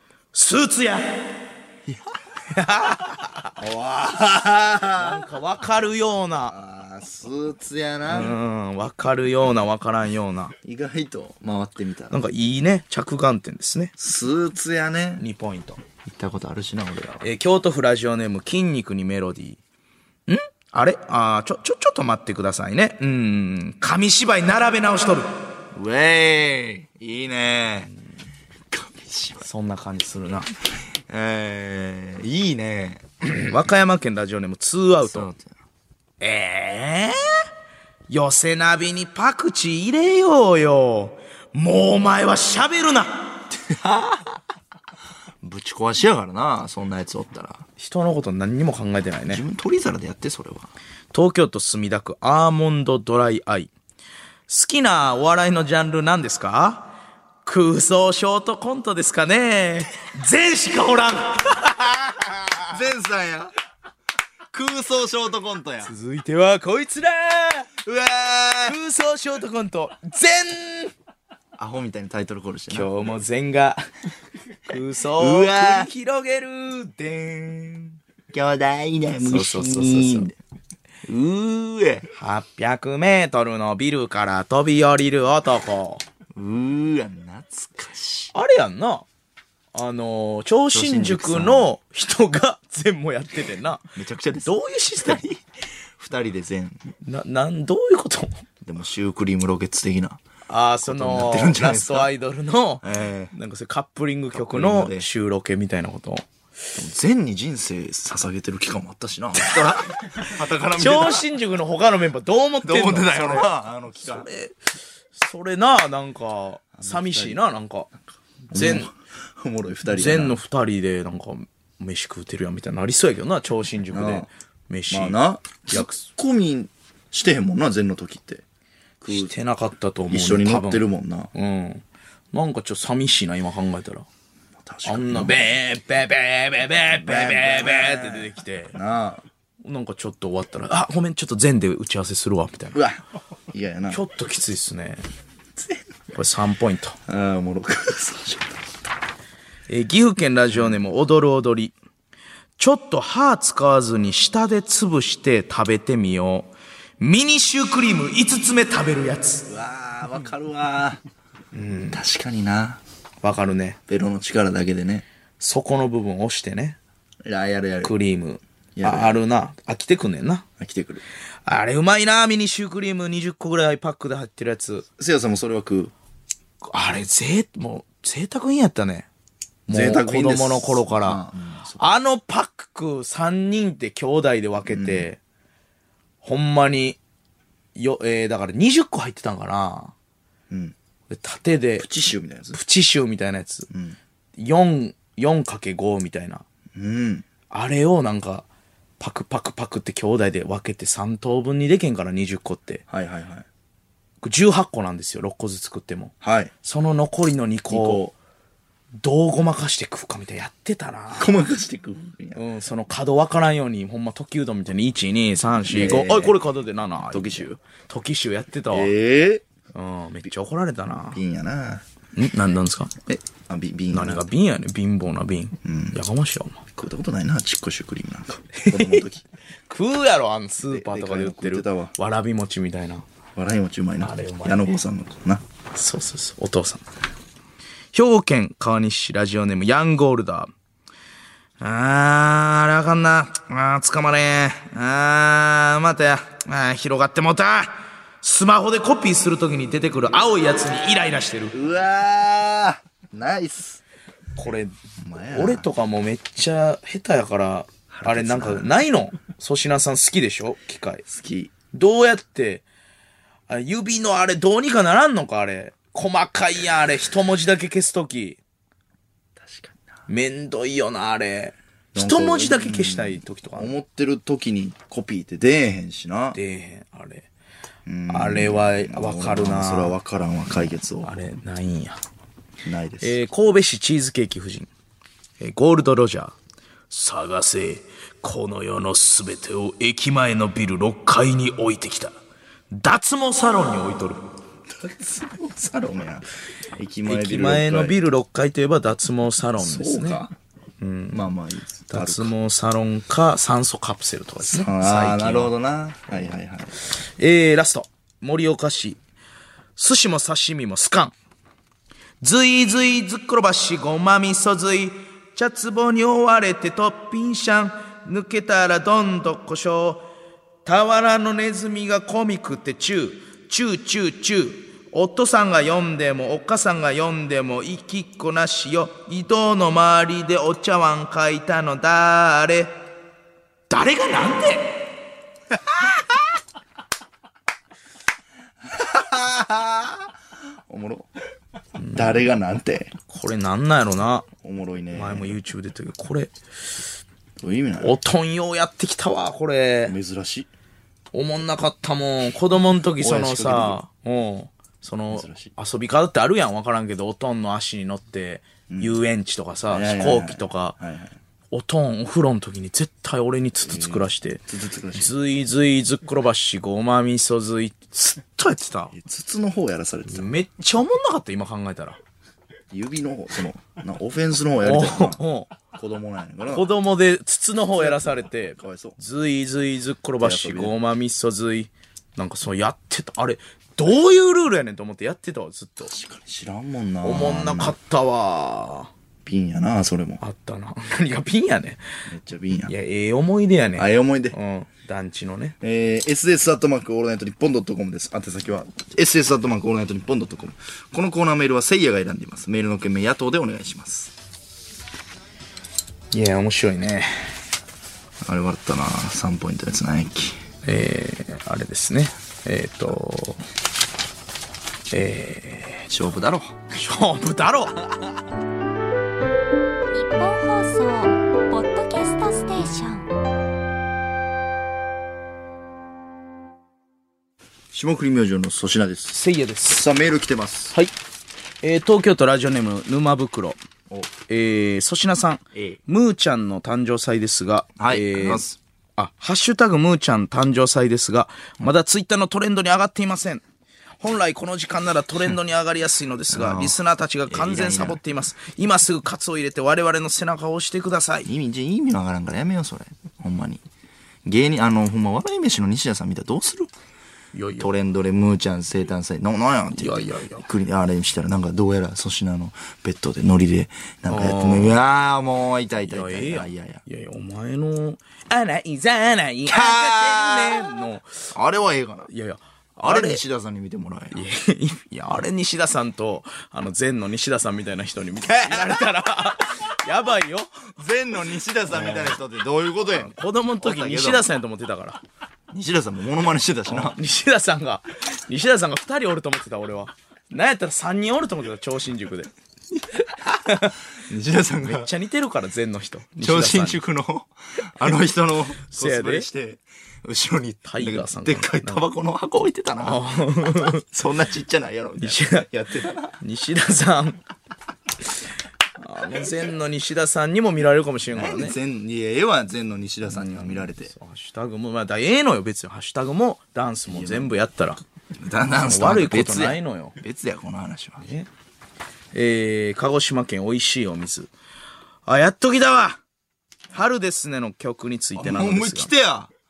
スーツや なんかわかるようなあー、スーツやな。うんわかるようなわからんような意外と回ってみたなんかいいね着眼点ですねスーツやね。 2ポイント行ったことあるしな、俺ら。えー京都府ラジオネーム筋肉にメロディー。んあれあーちょ、ちょ、ちょっと待ってくださいね。うーん。紙芝居並べ直しとる。ウェーイいいねそんな感じするな。えー、いいね和歌山県ラジオネームツーアウそうト。ええー、寄せナビにパクチー入れようよ。もうお前は喋るなぶち壊しやからな、そんなやつおったら。人のこと何にも考えてないね自。分取り皿でやって、それは。東京都墨田区アーモンドドライアイ。好きなお笑いのジャンル何ですか空想ショートコントですかね全しかおらん前さんや。空想ショートコントや。続いてはこいつらうわー空想ショートコント全アホみたいにタイトルコールしてな。今日も全が空想を繰り広げるでん兄弟だよ、そうそうそうそうそううーえ。 800メートルのビルから飛び降りる男うーわ、懐かしい。あれやんな。あのー、超新塾の人が全もやっててんな。めちゃくちゃです。どういうシステ二人で全。ムな、なん、どういうことでも、シュークリームロケッツ的な。ああ、そことになっのてるん、じゃないラですスかトアイドルの、ええなんかそういうカップリング曲カップリングので収録みたいなこと。全に人生捧げてる期間もあったしな。人ら、はたから見てた超新塾の他のメンバーどう思ってんどうの思ってたよな、あの期間。それな、なんか、寂しいな、なんか。全、おもろい二人やな。全の二人で、なんか、飯食うてるやんみたいになりそうやけどな、超新塾なであ。飯。まあな、ツ約束ッコミしてへんもんな、全の時って。してなかったと思うね。一緒に乗ってるんもんな。うん。なんかちょっと寂しいな、今考えたら。確あかにんな、べー、べーべーべーべーべーべーべーって出てきて、なあ。なんかちょっと終わったら、あ、ごめん、ちょっと全で打ち合わせするわ、みたいうな。わ、嫌やな。ちょっときついっすね。これ3ポイント。ああ、おもろく。そうえー岐阜県ラジオネーム、踊る踊り。ちょっと歯使わずに舌で潰して食べてみよう。ミニシュークリーム5つ目食べるやつ。うわあ、わかるわ。うん、確かにな。わかるね。ベロの力だけでね。底の部分押してね。あ、やるやる。クリーム。やるあ、あるな。飽きてくんねんな。あ、来てくる。あれうまいな、ミニシュークリーム20個ぐらいパックで入ってるやつ。せいやさんもそれは食う。あれ、ぜい、もう、贅沢品やったね。もう贅沢品子です供の頃から。あうんうんのパック3人で兄弟で分けて、ほんまに、よ、えー、だから20個入ってたんかな。うん。で縦でプ、チシューみたいなやつ。プチシューみたいなやつ。ん4、4×5 みたいな。うん。あれをなんか、パクパクパクって兄弟で分けて3等分にでけんから20個って。はいはいはい。 18個なんですよ、6個ずつ作っても。はい。その残りの2個こどうごまかして食うかみたいなやってたなう、。ごまかして食うんや。うん、その角分からんように、ほんま、時うどんみたいに、1、2、3、4、5、ねえあ、これ角で7。時集時集やってたわ。ええうん、めっちゃ怒られたな。瓶やな。んなんなんですかえ、あ、び瓶やな何が瓶やねん貧乏な瓶。やかましいわ、お前。食ったことないな、ちっこシュークリームなん か。子供の時。食うやろ、あの、スーパーとかで売ってでるでかいの食ってたわ。わらび餅みたいな。笑い餅うまいなあれうまいね矢野子さんのなそうそうそう、お父さん。兵庫県川西市ラジオネームヤンゴールダー。あー、あれあかんな。あー、捕まれん。あー、待て。あー、広がってもうた。スマホでコピーするときに出てくる青いやつにイライラしてる。うわーナイスこれ、前やな俺とかもめっちゃ下手やから、あれなんかないの粗品さん好きでしょ機械。好きどうやって、あ指のあれどうにかならんのかあれ。細かいやん、あれ。一文字だけ消すとき。確かになめんどいよな、あれ。なんか一文字だけ消したい時とかあんの思ってる時にコピーって出えへんしな出えへん、あれ。あれはわかるな。それは分からんわ解決をあれ、ないんや。ないです、えー神戸市チーズケーキ夫人、えーゴールドロジャー探せこの世のすべてを駅前のビル6階に置いてきた脱毛サロンに置いとるサロンや駅前駅前のビルル6階といえば脱毛サロンで六階すそうねか、まあまあいいです脱毛サロンか酸素カプセルとかですねああ最近なるほどなはいはいはいえー、ラスト。盛岡市。寿司も刺身もスカン。ずいずいずっころばしごまみそずい。茶壺に追われてトッピンシャン。抜けたらどんどん故障。俵のネズミがコミくてチュー。チューチューチュー。お父さんが読んでもお母さんが読んでも行きっこなしよ井戸の周りでお茶碗書いたのだれ誰がなんでおもろ誰がなんてこれなんなんやろなおもろいね前も YouTube 出てるけど、これ、どういう意味なのおとんようやってきたわ、これ。珍しいおもんなかったもん。子供の時、その親仕掛さ、うん。その、珍しい遊び方ってあるやん、わからんけど、おとんの足に乗って、遊園地とかさ、いやい飛やいや行機とか、はいはいおとんお風呂の時に絶対俺につつ作らして、つつつらしいずいずいずっころばし、ごまみそずい、ずっとやってた。筒の方やらされてためっちゃおもんなかった、今考えたら。指の方そのなオフェンスの方やりおたいなお子供なんや からな子供で筒の方やらされてかわいそう、ずいずいずっころばし、手遊びでごまみそずい。なんかそうやってた。あれ、どういうルールやねんと思ってやってたわ、ずっと。確かに知らんもんなおもんなかったわ。ピンやなそれもあったな。 何がピンやねめっちゃピンやん。いや、ええ思い出やねん。あええ思い出うん。団地のね。えー、ss アットマークオールナイトニッポンドットコムです。宛先は ss アットマークオールナイトニッポンドットコム。このコーナーメールはせいやが選んでいます。メールの件名野党でお願いします。いや、面白いね。あれ笑ったな3ポイントのやつないっけえー、あれですね。えっ、と、勝負だろ。勝負だろ日本放送ポッドキャストステーション霜降り明星の粗品です。せいやです。さあ、メール来てます。はい。えー東京都ラジオネーム、沼袋。おえー粗品さん、ええむーちゃんの誕生祭ですが、はいえーありますあ、ハッシュタグむーちゃん誕生祭ですが、まだツイッターのトレンドに上がっていません。本来この時間ならトレンドに上がりやすいのですが、リスナーたちが完全サボっています。今すぐカツを入れて我々の背中を押してください。意味、じゃ意味のわからんからやめよう、それ。ほんまに。芸人、あの、ほんま、笑い飯の西田さん見たらどうするいやいやトレンドでムーちゃん生誕祭、な、なんやんって言って。いやいやいやクリあれしたら、なんかどうやら粗品のベッドでノリで、なんかやってみる。うわーもう、痛い痛い痛い。ええやんいやいや。いやいや、お前の、あらいざらい、あー赤てんねんの、あれはええかな。いやいや、あれ西田さんに見てもらえよ。い や、あれ西田さんと、あの、前の西田さんみたいな人 に見られたら、やばいよ。前の西田さんみたいな人ってどういうことやん。子供の時西田さんやと思ってたから。西田さんもモノマネしてたし な。西田さんが、西田さんが2人おると思ってた、俺は。なんやったら3人おると思ってた、超新塾で。西田さんめっが、ちゃ似てるから、前の人。超新西田さんに。宿の、あの人 のコせやでスプレして、後ろに、タイガーさんかでっなかいタバコの箱置いてたな。 そんなちっちゃないやろ、みた西いな田。やってたな。西田さん。あの、前の西田さんにも見られるかもしれんからね。全いや絵は全の西田さんには見られて、ハッシュタグも、まあ、だええのよ、別に。ハッシュタグも、ダンスも全部やったら。だんだん悪いことないのよ。別やこの話はえー、鹿児島県美味しいお水。あ、やっときたわ春ですねの曲についてなのもでうす来が。てや